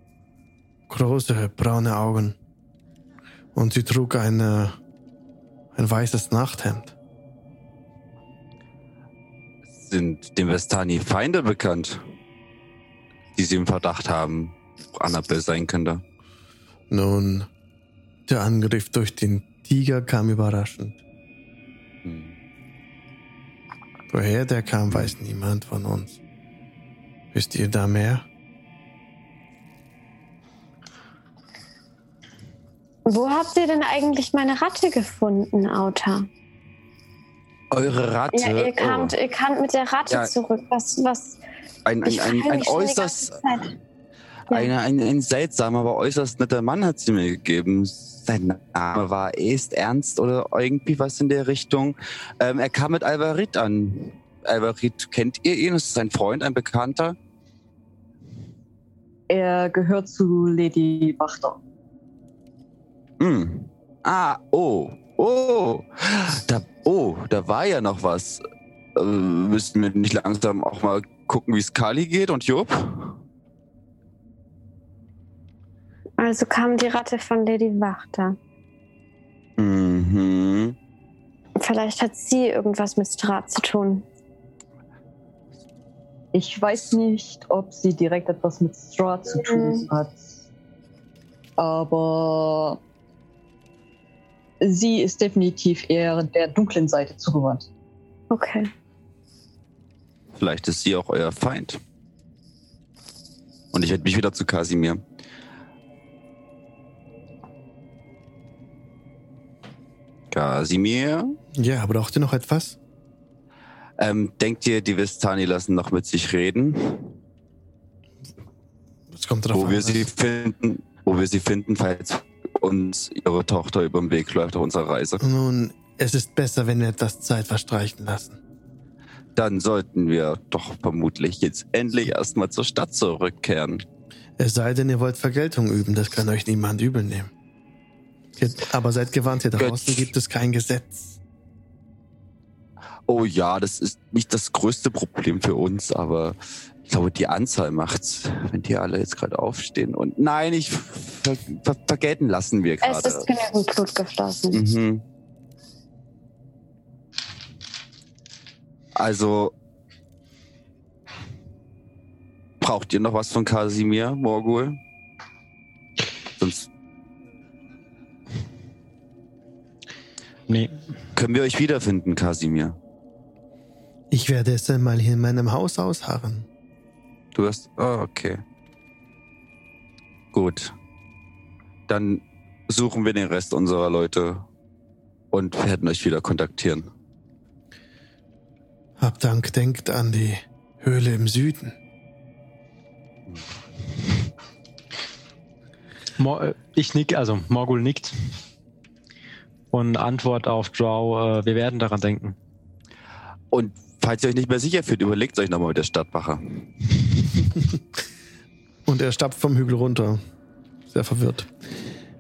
große braune Augen und sie trug eine, ein weißes Nachthemd. Sind dem Vestani Feinde bekannt, die sie im Verdacht haben, wo Annabelle sein könnte? Nun, der Angriff durch den Tiger kam überraschend. Hm. Woher der kam, weiß niemand von uns. Wisst ihr da mehr? Wo habt ihr denn eigentlich meine Ratte gefunden, Auta? Eure Ratte. Ja, ihr kamt, ihr kamt mit der Ratte Ja. zurück. Was, was? oh, ein, ein, ich ein, ein äußerst. Ja. ein, ein, ein seltsamer, aber äußerst netter Mann hat sie mir gegeben. Sein Name war Est Ernst oder irgendwie was in der Richtung. Ähm, er kam mit Alvarit an. Alvarit, kennt ihr ihn? Ist es ein Freund, ein Bekannter? Er gehört zu Lady Wachter. Hm. Ah, oh, oh, da, oh, da war ja noch was. Äh, müssten wir nicht langsam auch mal gucken, wie es Kali geht und Job? Also kam die Ratte von Lady Wachter. Mhm. Vielleicht hat sie irgendwas mit Strat zu tun. Ich weiß nicht, ob sie direkt etwas mit Straw zu tun Mhm. hat. Aber sie ist definitiv eher der dunklen Seite zugewandt. Okay. Vielleicht ist sie auch euer Feind. Und ich werde mich wieder zu Kasimir. Kasimir, Ja, braucht ihr noch etwas? ähm, denkt ihr, die Vestani lassen noch mit sich reden? Es kommt drauf wo an. wir was- sie finden, wo wir sie finden, falls uns ihre Tochter über den Weg läuft auf unserer Reise. Nun, es ist besser, wenn wir etwas Zeit verstreichen lassen. Dann sollten wir doch vermutlich jetzt endlich erstmal zur Stadt zurückkehren. Es sei denn, ihr wollt Vergeltung üben, das kann euch niemand übel nehmen. Aber seid gewarnt, hier draußen gibt es kein Gesetz. Oh ja, das ist nicht das größte Problem für uns, aber ich glaube, die Anzahl macht's, wenn die alle jetzt gerade aufstehen. Und nein, ich ver ver vergelten lassen wir Es gerade. ist genügend Blut geflossen. Mhm. Also braucht ihr noch was von Kasimir, Morgul? Sonst Nee. können wir euch wiederfinden, Kasimir. Ich werde es einmal hier in meinem Haus ausharren. Du hast. Oh, okay. Gut. Dann suchen wir den Rest unserer Leute und werden euch wieder kontaktieren. Hab Dank, denkt an die Höhle im Süden. Mo äh, ich nick, also Morgul nickt. Und Antwort auf Drow, äh, wir werden daran denken. Und falls ihr euch nicht mehr sicher fühlt, überlegt euch nochmal mit der Stadtwache. Und er stapft vom Hügel runter. Sehr verwirrt.